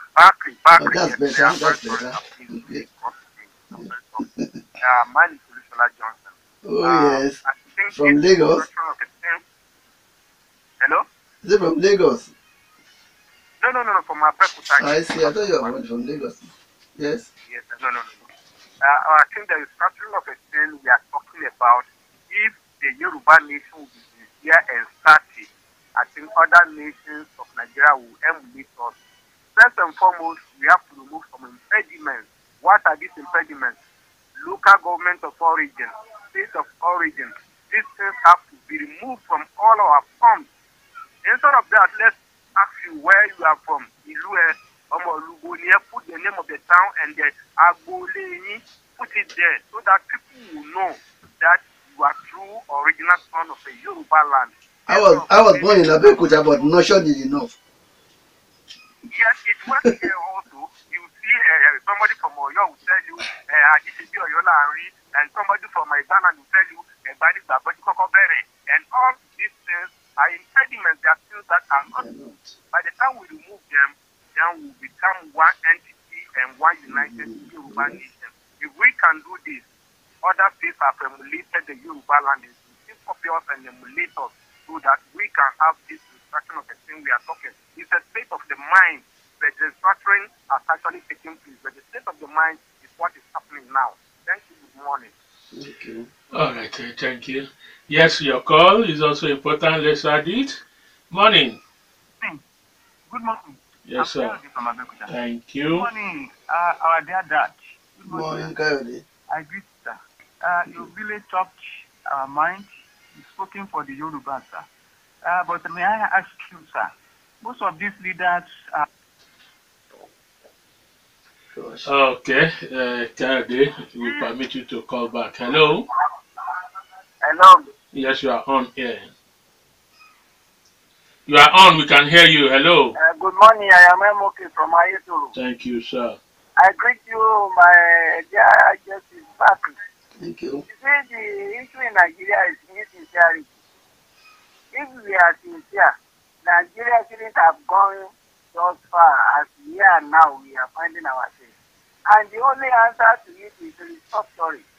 Bakre. Bakre. Oh, that's yes, better, yeah, that's very better. Okay. Yeah, mine is Olusola Johnson. Oh, Uh, yes. From Lagos? construction of a thing- Hello? Is it from Lagos? No, no, no, no, from Abeokuta. I see. I thought you were from Lagos. Yes. Yes, no, no, no. Uh, I think there is something of a thing we are talking about. If the Yoruba nation will be sincere and started, I think other nations of Nigeria will emulate us. First and foremost, we have to remove some impediments. What are these impediments? Local government of origin, state of origin. These things have to be removed from all our forms. Instead of that, let's ask you where you are from. Ẹ, ọmọ Olúbo ni ẹ, put the name of the town and the agboolé yín, put it there so that people will know that you are true original son of a Yoruba land. I was I was born in Abeokuta, but not sure did enough. Yes, it works here also. You see uh, somebody from Oyo will tell you, uh, Ajisebi Oyo láàárín, and somebody from Ibadan will tell you, Ẹ̀gbárí Gbàgbọ́dí kọ́kọ́ bẹ̀rẹ̀. And all these things are impediments, are things that are not By the time we remove them, then we become one entity and one united Yoruba nation. If we can do this, other states have emulated the Yoruba land. It's copy us and emulate us so that we can have this destruction of the thing we are talking. It's a state of the mind. The restructuring has actually taken place, but the state of the mind is what is happening now. Thank you. Good morning. Okay. All right. uh, thank you. Yes, your call is also important. Let's add it. Morning. Good morning. Yes, sir. Thank Good you. morning, uh, our dear dad. Good Morning, Coyote. I greet sir. Uh, you really touched our mind. You've spoken for the Yoruba, sir. Uh, but may I ask you, sir, most of these leaders are. Okay. Uh, Kayode, we permit you to call back. Hello. Hello. Yes, you are on air. You are on. We can hear you. Hello. Uh, good morning. I am Emoke from Ayetoro. Thank you, sir. I greet you, my dear Justice Bakri. Thank you. You see, the issue in Nigeria is insincerity. If we are sincere, Nigeria shouldn't have gone thus far as we are now, we are finding ourselves. And the only answer to it is restructuring.